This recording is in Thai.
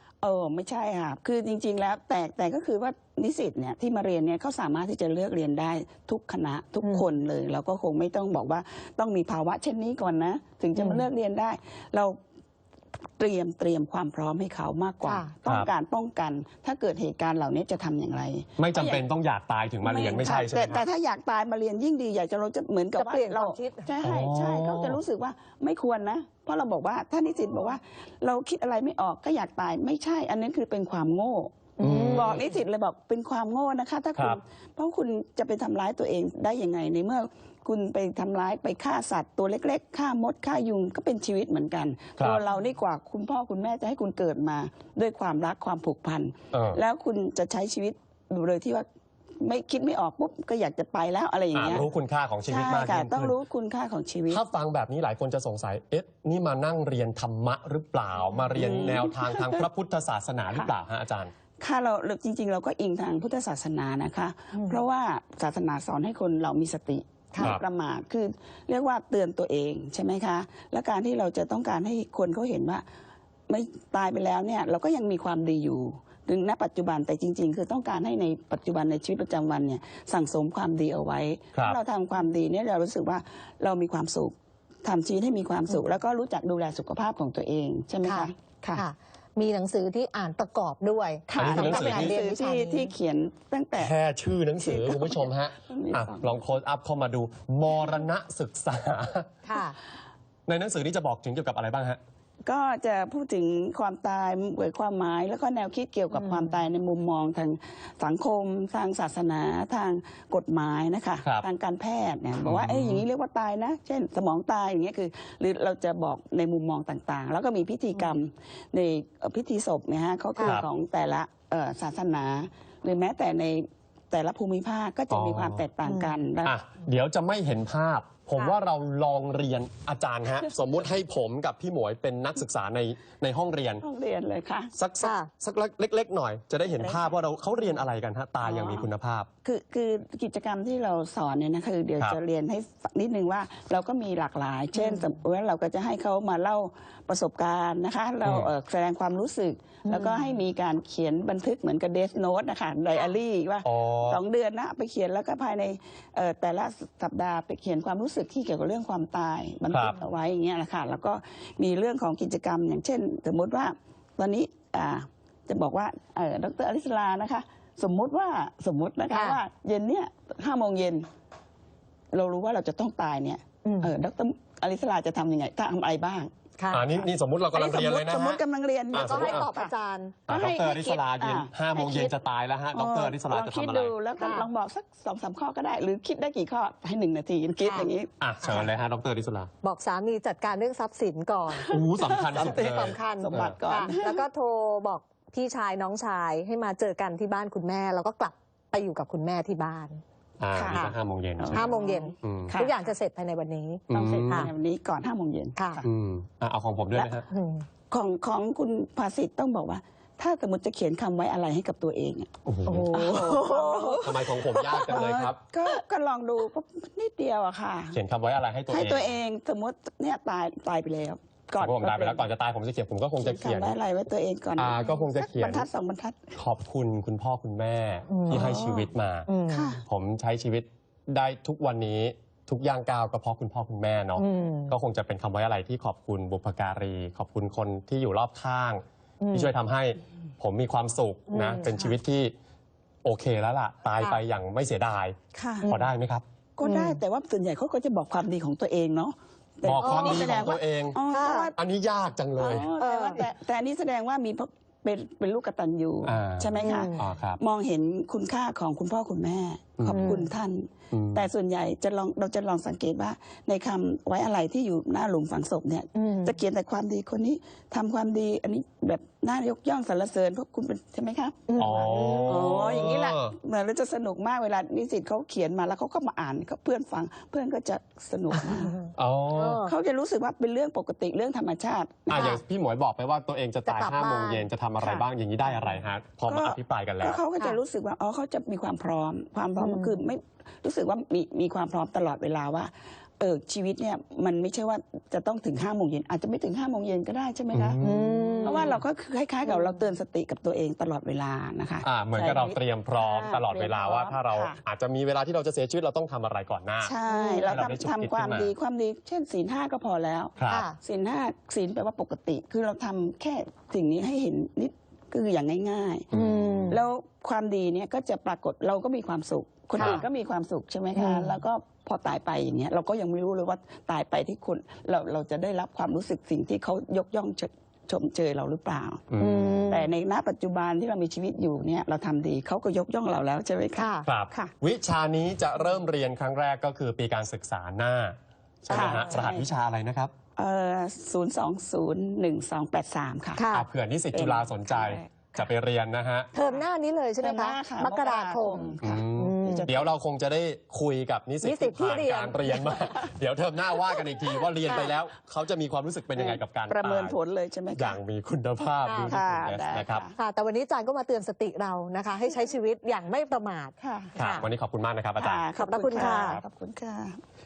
เออไม่ใช่ค่ะคือจริง ๆ แล้วแต่แต่ก็คือว่านิสิตเนี่ยที่มาเรียนเนี่ยเขาสามารถที่จะเลือกเรียนได้ทุกคณะทุกอืมคนเลย เราก็คงไม่ต้องบอกว่าต้องมีภาวะเช่นนี้ก่อนนะ ถึงจะอืมามเลือกเรียนได้ เรา เตรียมเตรียมความพร้อมให้เขามากกว่า ค่ะ ต้องการป้องกัน ถ้าเกิดเหตุการณ์เหล่านี้จะทำอย่างไร ไม่จำเป็นต้องอยากตายถึงมาเรียนไม่ใช่ใช่ไหมแต่คแต่รับ ถ้าอยากตายมาเรียนยิ่งดี อยากจะเราจะเหมือนกับจะว่าเปลี่ยนเราความคิด ใช่อ๋อใช่เขาจะรู้สึกว่าไม่ควรนะ เพราะเราบอกว่าถ้านิสิตบอกว่า เราคิดอะไรไม่ออกก็อยากตายไม่ใช่ อันนั้นคือเป็นความโง่ อืม บอกนิสิตเลยบอกเป็นความโง่นะคะ ถ้าคุครัณบ เพราะคุณจะไปทำร้ายตัวเองได้ยังไงในเมื่อ คุณไปทำร้ายไปฆ่าสัตว์ตัวเล็กๆฆ่ามดฆ่ายุงก็เป็นชีวิตเหมือนกัน ครับตัวเรานี่กว่าคุณพ่อคุณแม่จะให้คุณเกิดมา ด้วยความรักความผูกพันเออ แล้วคุณจะใช้ชีวิตโดยที่ว่าไม่คิดไม่ออกปุ๊บก็อยากจะไปแล้วอะไรอย่างอ่าเงี้ยรู้คุณค่าของชีวิตใช่มากค่ะยิ่งต้องขึ้นรู้คุณค่าของชีวิต ถ้าฟังแบบนี้หลายคนจะสงสัย เอ๊ะ นี่มานั่งเรียนธรรมะหรือเปล่า มาเรียนอืม แนวทางทางพระพุทธศาสนาหรือเปล่าฮะอาจารย์ ค่ะเราเราจริง ๆ เราก็อิงทางพุทธศาสนานะคะอืมเพราะว่าศาสนาสอนให้คนเรามีสติครับ ไม่ประมาทคือเรียกว่าเตือนตัวเองใช่ไหมคะ และการที่เราจะต้องการให้คนเขาเห็นว่า ไม่ตายไปแล้วเนี่ยเราก็ยังมีความดีอยู่ถึงณปัจจุบันแต่จริง ๆ คือต้องการให้ในปัจจุบันในชีวิตประจำวันเนี่ยสั่งสมความดีเอาไว้ครับถ้าเราทำความดีเนี่ยเรารู้สึกว่าเรามีความสุขทำชีวิตให้มีความสุข แล้วก็รู้จักดูแลสุขภาพของตัวเองใช่ไหมคะค่ะ มีหนังสือที่อ่านประกอบด้วยค่ะอันนี้คือหนังสือหนังสือที่ที่เขียนตั้งแต่ แค่ชื่อหนังสือ คุณผู้ชมฮะมีอะสองลองโค้ดอัพเข้ามาดู มรณะศึกษา ค่ะ ในหนังสือนี้จะบอกถึงเกี่ยวกับอะไรบ้างฮะ ก็จะพูดถึงความตายเปิดความหมาย แล้วก็แนวคิดเกี่ยวกับอืมความตายในมุมมองทางสังคม ทางศาสนาทางกฎหมายนะคะ ครับทางการแพทย์เนี่ยบอกว่าอืมเอ้ยอย่างนี้เรียกว่าตายนะ เช่น สมองตายอย่างเงี้ยคือ หรือเราจะบอกในมุมมองต่างๆ แล้วก็มีพิธีกรรมในเอ่อพิธีศพเนะฮะเขาคือครับของแต่ละเอ่อศาสนา หรือแม้แต่ในแต่ละภูมิภาคก็จะมีความแตกต่างกันและอะเดี๋ยวจะไม่เห็นภาพ ผมค่ะว่าเราลองเรียนอาจารย์ฮะ สมมุติให้ผมกับพี่หมวยเป็นนักศึกษาในในห้องเรียน ห้องเรียนเลยค่ะ สักสักค่ะ สักเล็กๆหน่อย จะได้เห็นภาพว่าเราเขาเรียนอะไรกันฮะตายอย่างมีคุณภาพ คือคือกิจกรรมที่เราสอนเนี่ยนะคะคือเดี๋ยวครับจะเรียนให้ฟังนิดนึงว่าเราก็มีหลากหลาย เช่นสมมติว่าเราก็จะให้เขามาเล่าประสบการณ์นะคะ เราอืมเอ่อแสดงความรู้สึกแล้วก็ให้มีการเขียนบันทึกเหมือนกับเดสโน t นะคะไดอารี่ว่าอ๋อ สองเดือนนะไปเขียนแล้วก็ภายในเอ่อแต่ละสัปดาห์ไปเขียนความรู้สึกที่เกี่ยวกับเรื่องความตายบันทึครักบเอาไว้อย่างเงี้ยนะคะแล้วก็มีเรื่องของกิจกรรม อย่างเช่น สมมุติว่าตอนนี้อ่าจะบอกว่าเอ่อดรอลิสลานะคะ สมมุติว่าสมมุตินะคะค่ะ ว่าเย็นเนี่ยห้าโมงเย็นเรารู้ว่าเราจะต้องตายเนี่ย อืม เออดรอลิสลาจะทำยังไงทำอะไรบ้าง ค่ะอ่านี่นี่สมมุติเรากำลังเรียนเลยนะสมมฮะติกำลังเรียน อ่าก็ให้สมมุติตอบอาจารย์ อะดให้รอให้ริคิสดลาเย็นอะ ห้าโมงให้เย็คินดจะตายแล้วฮะดรอริสลาจะลองคิดทำอะไรดูแล้วก็ค่ะ ลองบอกสักสองสามข้อก็ได้ หรือคิดได้กี่ข้อให้หนึ่งนาทีคิดค่ะอย่างนี้ อะเชิญเลยฮะดรอริสลาบอกสามีจัดการเรื่องทรัพย์สินก่อนอู้สำคัญสุดเลยสำคัญสมบัติก่อน ค่ะแล้วก็โทรบอกพี่ชายน้องชายให้มาเจอกันที่บ้านคุณแม่ แล้วก็กลับไปอยู่กับคุณแม่ที่บ้าน อ่าค่ะ นี่ก็ห้าโมงเย็นใช่ไหมห้าโมงเย็นอืมค่ะ ทุกอย่างจะเสร็จภายในวันนี้ ต้องเสร็จอืมภายในวันนี้ก่อนห้าโมงเย็น ค่ะ อืมอะเอาของผมด้วยนะฮะอืม ของของคุณภาสิทธ์ต้องบอกว่า ถ้าสมมติจะเขียนคำไว้อะไรให้กับตัวเองอะโอ้โหโอ้โห ทำไมของผมยากจังเลยครับ ก็ก็ลองดูก็นิดเดียวอะค่ะ เขียนคำไว้อะไรให้ตัวให้เอง ตัวเองสมมติเนี่ยตายตายไปแล้ว ก่อนผมตายไปแล้วก่อนจะตายผมจะเขียนผมก็คงจะเขียนคำไว้อะไรไว้ตัวเองก่อนอ่าก็คงจะเขียน สับรรทัดสองบรรทัด ขอบคุณคุณพ่อคุณแม่อืม ที่ให้ชีวิตมา อืมค่ะ ผมใช้ชีวิตได้ทุกวันนี้ทุกย่างก้าวก็เพราะคุณพ่อคุณแม่เนาะอืม ก็คงจะเป็นคำไว้อะไรที่ขอบคุณบุพการี ขอบคุณคนที่อยู่รอบข้าง อืมที่ช่วยทำให้ผมมีความสุขนะอืมเป็นชีวิตที่โอเคแล้วล่ะ ตายไปอย่างไม่เสียดายค่ะ พอได้ไหมครับ ก็ได้แต่ว่าส่วนใหญ่เขาก็จะบอกความดีของตัวเองเนาะแต่ บอกความดีแสขดองงตัวเอง อ๋อเพราะว่าอันนี้ยากจังเลยอ๋อแต่ว่าแต่แต่อันนี้แสดงว่ามีพระเป็นเป็นลูกกตัญญูอ่า ใช่ไหมคะอืมอ๋อครับ มองเห็นคุณค่าของคุณพ่อคุณแม่ ขอบคุณท่านอืมแต่ส่วนใหญ่จะลองเราจะลองสังเกตว่า ในคำไว้อะไรที่อยู่หน้าหลุมฝังศพเนี่ยอืมจะเขียนแต่ความดีคนนี้ทำความดีอันนี้แบบน่ายกย่องสรรเสริญเพราะคุณเป็นใช่ไหมครับอ๋อโอ้อย่างนี้แหละเหมือนเราจะสนุกมากเวลานิสิตเขาเขียนมาแล้วเขาก็มาอ่านก็เพื่อนฟังเพื่อนก็จะสนุกมากอ๋อเขาจะรู้สึกว่าเป็นเรื่องปกติเรื่องธรรมชาติอะอย่างพี่หมวยบอกไปว่าตัวเองจะตายจะกลับห้าโมงบ้านเย็นจะทำอะไรบ้างอย่างนี้ได้อะไรฮะพอมาอภิปรายกันแล้ก็วเขาก็จะค่ะรู้สึกว่าอ๋อเขาจะมีความพร้อมความพร้อมอืมก็คือไม่รู้สึกว่ามีมีความพร้อมตลอดเวลาว่าเออชีวิตเนี่ยมันไม่ใช่ว่าจะต้องถึงห้าโมงเย็นอาจจะไม่ถึงห้าโมงเย็นก็ได้ใช่ไหมคะอืม เพราะว่าเราก็คือคล้ายๆ กับเราเตือนสติกับตัวเองตลอดเวลานะคะ อ่าเหมือนกับเราเตรียมพร้อมค่ะตลอดเวลาว่าถ้าเราค่ะ อาจจะมีเวลาที่เราจะเสียชีวิตเราต้องทำอะไรก่อนหน้า ใช่เราให้เราได้ฉุกทำคิดทำความขึ้นมา ดีความดี เช่นศีลห้าก็พอแล้วครับ ค่ะ ศีลห้าศีลแปลว่าปกติ คือเราทำแค่สิ่งนี้ให้เห็นนิดคืออย่างง่ายอืมๆแล้วความดีเนี่ยก็จะปรากฏเราก็มีความสุข คนค่ะอื่นก็มีความสุขใช่ไหมคะอืมแล้วก็พอตายไปอย่างเงี้ยเราก็ยังไม่รู้เลยว่าตายไปที่คนเราเราจะได้รับความรู้สึกสิ่งที่เขายกย่องเชชมเชยเราหรือเปล่าอืมอืมแต่ในณปัจจุบันที่เรามีชีวิตอยู่เนี่ยเราทำดีเขาก็ยกย่องเราแล้วใช่ไหมคะค่ะครับค่ะ วิชานี้จะเริ่มเรียนครั้งแรกก็คือปีการศึกษาหน้าใช่ไหมฮะค่ะรหัสวิชาอะไรนะครับเอ่อศูนย์สองศูนย์หนึ่งสองแปดสามค่ะค่ะอะเผื่อนิสิตจุฬาสนใจจะไปเรียนนะฮะ เทอมหน้านี้เลยใช่ไหมเทอมหคะน้าค่ะมกราคมค่ะอืมอืมที่ จะ เดี๋ยวเราคงจะได้คุยกับนิสิตนิสิตที่ผ่านเรียน การเรียนมา เดี๋ยวเทอมหน้าว่ากันอีกทีว่าเรียนไปแล้ว เขาจะมีความรู้สึกเป็นยังไงกับการประเมินตายผลเลยใช่ไหมอคะย่างมีคุณภาพค่ะ beautiful ค่ะ test ได้ นะครับค่ะ แต่วันนี้อาจารย์ก็มาเตือนสติเรานะคะ ให้ใช้ชีวิตอย่างไม่ประมาท ค่ะครับวันนี้ขอบคุณมากนะครับอาจารย์ ขอบพระคุณค่ะ ขอบคุณค่ะ